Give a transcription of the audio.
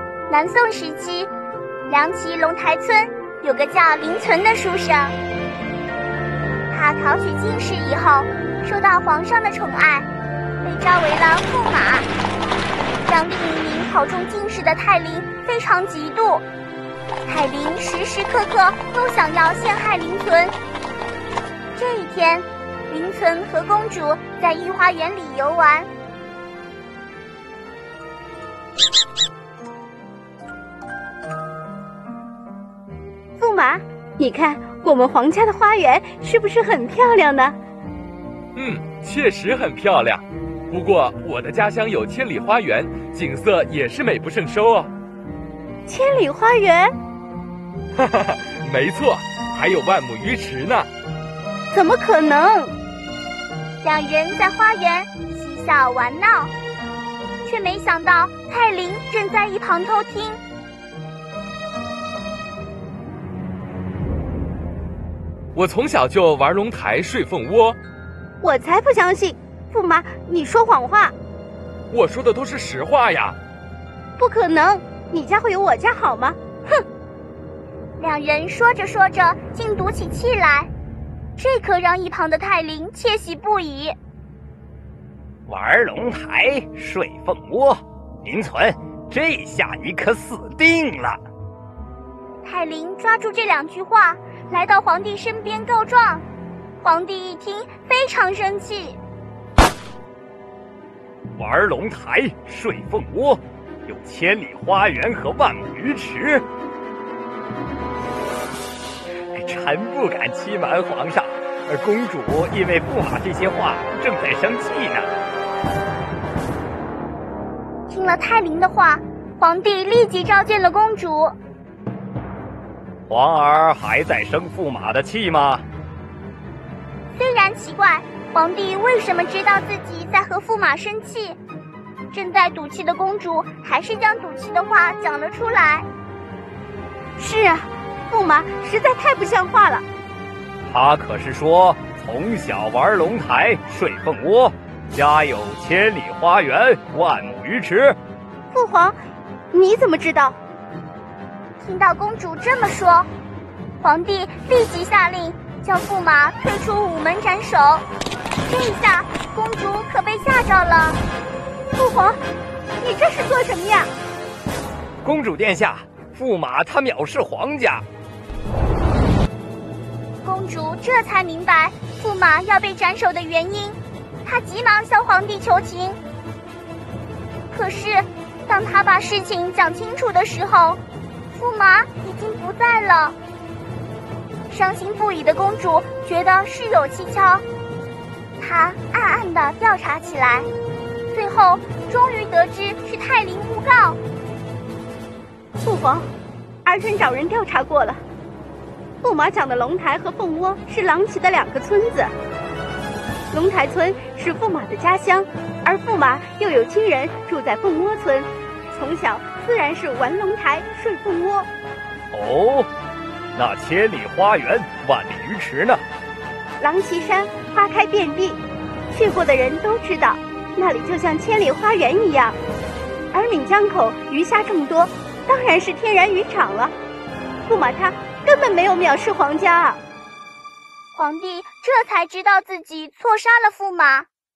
南宋时期，梁齐龙台村有个叫林存的书生，他考取进士以后，受到皇上的宠爱，被招为了驸马，让另一名考中进士的泰林非常嫉妒。泰林时时刻刻都想要陷害林存。这一天，林存和公主在御花园里游玩。驸马，你看我们皇家的花园是不是很漂亮呢？嗯，确实很漂亮。不过我的家乡有千里花园，景色也是美不胜收哦。千里花园？哈哈哈，没错，还有万亩鱼池呢。怎么可能？两人在花园嬉笑玩闹，却没想到泰林正在一旁偷听。我从小就玩龙台睡凤窝。我才不相信，驸马，你说谎话。我说的都是实话呀。不可能，你家会有我家好吗？哼！两人说着说着，竟赌起气来，这可让一旁的泰林窃喜不已。玩龙台睡凤窝，林存，这下你可死定了！泰林抓住这两句话，来到皇帝身边告状。皇帝一听，非常生气。玩龙台睡凤窝，有千里花园和万亩鱼池。臣不敢欺瞒皇上，而公主因为驸马这些话正在生气呢。听了泰林的话，皇帝立即召见了公主。皇儿还在生驸马的气吗？虽然奇怪，皇帝为什么知道自己在和驸马生气？正在赌气的公主还是将赌气的话讲了出来。是啊。驸马实在太不像话了。他可是说从小玩龙台睡凤窝，家有千里花园万亩鱼池。父皇，你怎么知道？听到公主这么说，皇帝立即下令将驸马推出午门斩首。这一下，公主可被吓着了。父皇，你这是做什么呀？公主殿下，驸马他藐视皇家。公主这才明白驸马要被斩首的原因，他急忙向皇帝求情。可是，当他把事情讲清楚的时候，驸马已经不在了。伤心不已的公主觉得事有蹊跷，她暗暗的调查起来，最后终于得知是泰林诬告。父皇，儿臣找人调查过了。驸马讲的龙台和凤窝是狼骑的两个村子。龙台村是驸马的家乡，而驸马又有亲人住在凤窝村，从小自然是玩龙台睡凤窝。哦，那千里花园万里鱼池呢？狼骑山花开遍地，去过的人都知道，那里就像千里花园一样。而闽江口鱼虾众多，当然是天然渔场了。驸马他。根本没有藐视皇家，皇帝这才知道自己错杀了驸马。